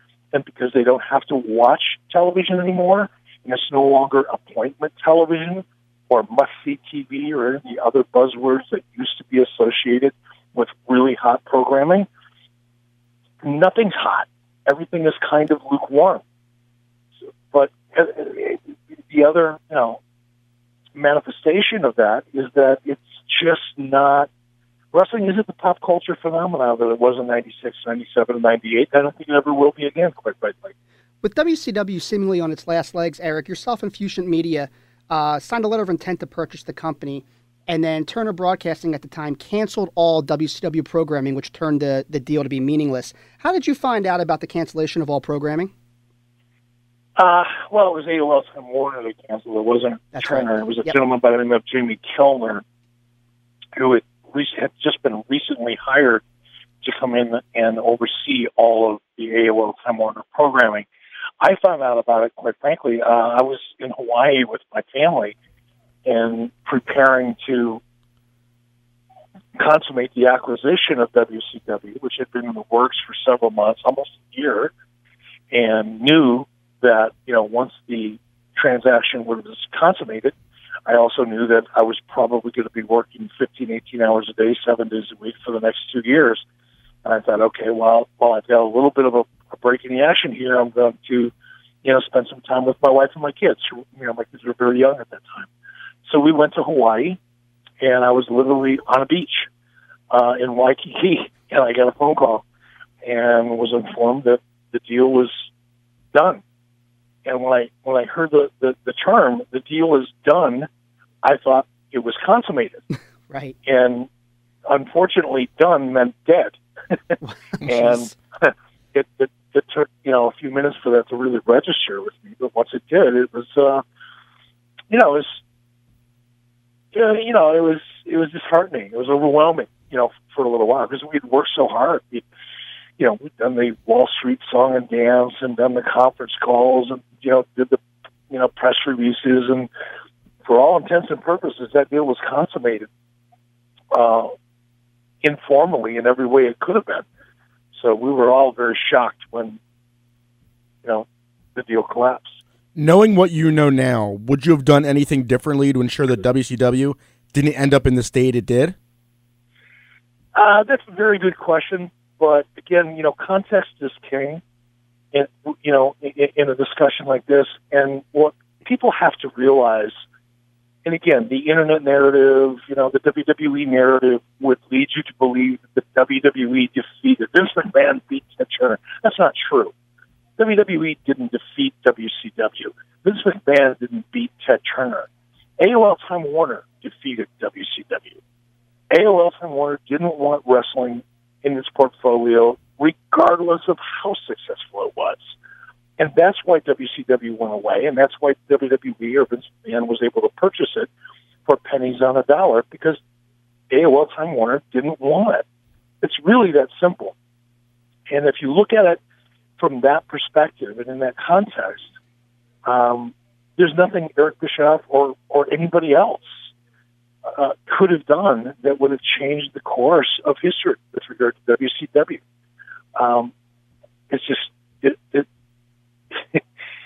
And because they don't have to watch television anymore, and it's no longer appointment television or must see TV or any other buzzwords that used to be associated with really hot programming, nothing's hot. Everything is kind of lukewarm. But uh, the other, you know, manifestation of that is that it's just not wrestling isn't the pop culture phenomenon that it was in 96, 97, and 98. I don't think it ever will be again, quite frankly. With WCW seemingly on its last legs, Eric, yourself and Fusient Media uh, signed a letter of intent to purchase the company, and then Turner Broadcasting at the time canceled all WCW programming, which turned the, the deal to be meaningless. How did you find out about the cancellation of all programming? Uh, well, it was AOL Time Warner that canceled. It wasn't That's Turner. right. It was a Yep. gentleman by the name of Jamie Kellner, who had, had just been recently hired to come in and oversee all of the AOL Time Warner programming. I found out about it, quite frankly. Uh, I was in Hawaii with my family and preparing to consummate the acquisition of WCW, which had been in the works for several months, almost a year, and knew that, you know, once the transaction was consummated, I also knew that I was probably going to be working 15, 18 hours a day, seven days a week for the next two years. And I thought, okay, well, while I've got a little bit of a, a break in the action here, I'm going to, you know, spend some time with my wife and my kids. You know, my kids were very young at that time. So we went to Hawaii, and I was literally on a beach uh, in Waikiki, and I got a phone call and was informed that the deal was done. And when I when I heard the, the, the term, the deal is done, I thought it was consummated. Right. And unfortunately, done meant dead. and it, it it took you know a few minutes for that to really register with me. But once it did, it was uh, you know it was uh, you know it was it was disheartening. It was overwhelming. you know, for a little while because we'd worked so hard. We, you know, we'd done the Wall Street song and dance and done the conference calls and, you know, did the, you know, press releases. And for all intents and purposes, that deal was consummated uh, informally in every way it could have been. So we were all very shocked when, you know, the deal collapsed. Knowing what you know now, would you have done anything differently to ensure that WCW didn't end up in the state it did? Uh, that's a very good question. But again, you know, context is king. In, you know, in, in a discussion like this, and what people have to realize, and again, the internet narrative, you know, the WWE narrative would lead you to believe that the WWE defeated Vince McMahon beat Ted Turner. That's not true. WWE didn't defeat WCW. Vince McMahon didn't beat Ted Turner. AOL Time Warner defeated WCW. AOL Time Warner didn't want wrestling in its portfolio, regardless of how successful it was. And that's why WCW went away, and that's why WWE or Vince McMahon was able to purchase it for pennies on a dollar because AOL Time Warner didn't want it. It's really that simple. And if you look at it from that perspective and in that context, um, there's nothing Eric Bischoff or, or anybody else uh, could have done that would have changed the course of history with regard to WCW. Um, it's just it it,